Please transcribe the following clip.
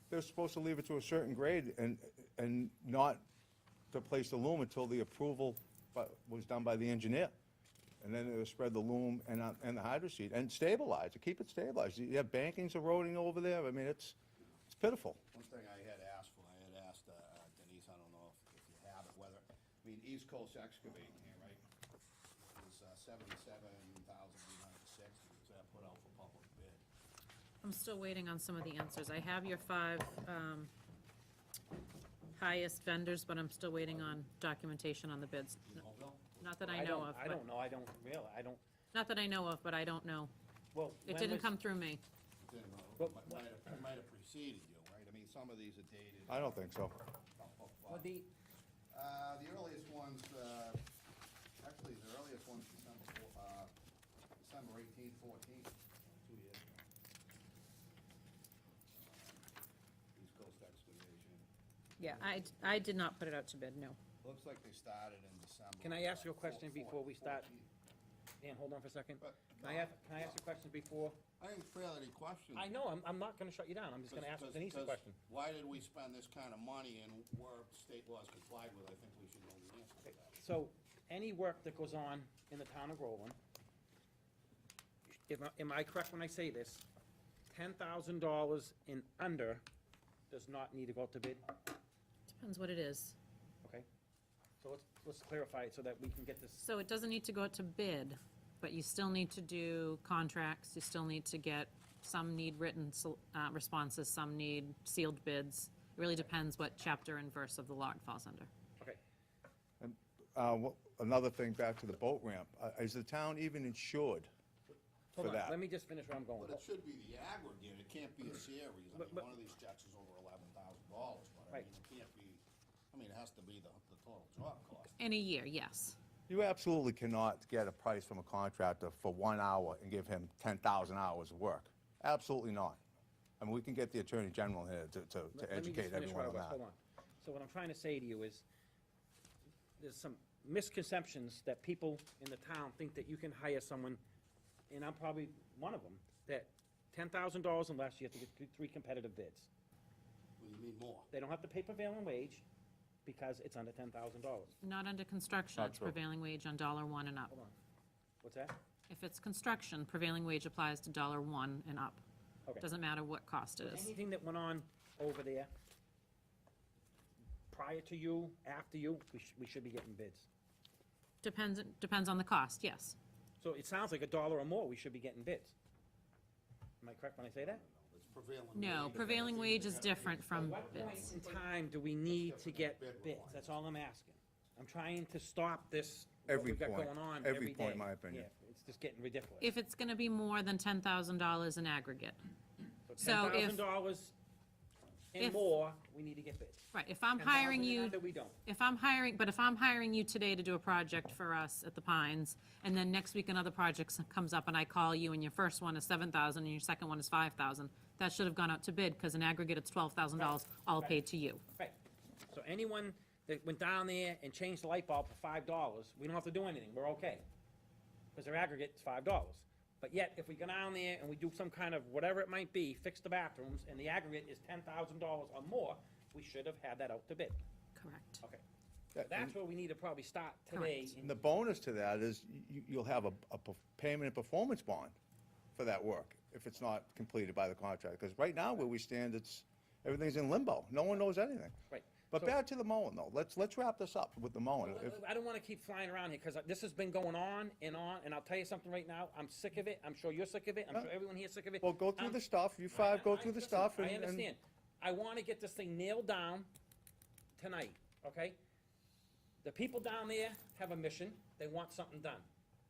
They're supposed to leave it to a certain grade and, and not to place the loom until the approval bu- was done by the engineer. And then they spread the loom and, uh, and the hydro seed and stabilize, to keep it stabilized. You have bankings eroding over there. I mean, it's, it's pitiful. One thing I had asked for, I had asked uh, uh, Denise, I don't know if, if you have it, whether, I mean, East Coast Excavating here, right? It was uh, seventy-seven thousand eight hundred sixty, was that put out for public bid? I'm still waiting on some of the answers. I have your five um, highest vendors, but I'm still waiting on documentation on the bids. Do you know, Bill? Not that I know don't- of, I but, don't know, I don't really, I don't, not that I know of, but I don't know. well. when It didn't was- come through me. Didn't know. Well, Might- Might have, it might have preceded you, right? I mean, some of these are dated. I don't think so. Well, the, Uh, the earliest ones, uh, actually, the earliest one's December four, uh, December eighteen fourteen, two years ago. Um, East Coast Excavation, Yeah, I, I did not put it out to bid, no. looks like they started in December. Can I ask you a uh, question four- before we start? 14. Dan, hold on for a second. But- Can I ask, can I ask a question before? I didn't fail any questions. I know, I'm, I'm not gonna shut you down, I'm just gonna 'Cause- ask Denise a 'cause question. Why did we spend this kind of money and were state laws complied with? I think we should know the answer to that. So, any work that goes on in the town of Groveland, am I, am I correct when I say this? Ten thousand dollars and under does not need to go out to bid, Depends what it is. okay? So let's, let's clarify it so that we can get this, So it doesn't need to go out to bid, but you still need to do contracts, you still need to get, some need written sol- uh, responses, some need sealed bids. It really depends what chapter and verse of the law it falls under. okay, Uh, wha- another thing, back to the boat ramp. Uh, is the town even insured for hold on, that? let me just finish where I'm going. But it should be the aggregate, it can't be a series, I mean, But- but- one of these checks is over eleven thousand dollars, but I Right. mean, it can't be, I mean, it has to be the, the total job cost. In a year, yes. You absolutely cannot get a price from a contractor for one hour and give him ten thousand hours of work. Absolutely not. I mean, we can get the Attorney General here to, to, Let- to let me just educate finish everyone what I on was- that. Hold on. So what I'm trying to say to you is, there's some misconceptions that people in the town think that you can hire someone, and I'm probably one of them, that ten thousand dollars and less, you have to get th- three competitive bids. Well, you need more. They don't have to pay prevailing wage because it's under ten thousand dollars. Not under construction, Not it's true. prevailing wage on dollar one and up. Hold on. What's that? If it's construction, prevailing wage applies to dollar one and up. Okay. Doesn't matter what cost it is. Anything that went on over there, prior to you, after you, we should, we should be getting bids. Depends, depends on the cost, yes. So it sounds like a dollar or more, we should be getting bids. Am I correct when I say that? It's prevailing. No, wage. prevailing wage is different from What point bids. in time do we need to get Bid bids? line. That's all I'm asking. I'm trying to stop this, what Every we've got point. going on Every every day. point, my opinion. Yeah, It's just getting ridiculous. If it's gonna be more than ten thousand dollars in aggregate. so if- Ten thousand dollars and if- more, we need to get bids. Right, if I'm hiring $10,000 and you, under, we don't. if I'm hiring, but if I'm hiring you today to do a project for us at the Pines, and then next week another project s- comes up and I call you and your first one is seven thousand and your second one is five thousand, that should have gone out to bid, because in aggregate, it's twelve thousand dollars, all paid to you. Right. So anyone that went down there and changed the light bulb for five dollars, we don't have to do anything, we're okay. Because their aggregate is five dollars. But yet, if we go down there and we do some kind of, whatever it might be, fix the bathrooms, and the aggregate is ten thousand dollars or more, we should have had that out to bid. Correct. Okay. So That's where we need to probably start today. Correct. And the bonus to that is you, you'll have a, a perf- payment and performance bond for that work if it's not completed by the contractor. Because right now where we stand, it's, everything's in limbo. No one knows anything. Right. But So- back to the mowing though. Let's, let's wrap this up with the mowing. If- I don't wanna keep flying around here, cause this has been going on and on, and I'll tell you something right now, I'm sick of it, I'm sure you're sick of it, I'm sure everyone here's sick of it. Well, go through I'm the stuff. You five, go I- through the listen, stuff and. I and- understand. I wanna get this thing nailed down tonight, okay? The people down there have a mission, they want something done,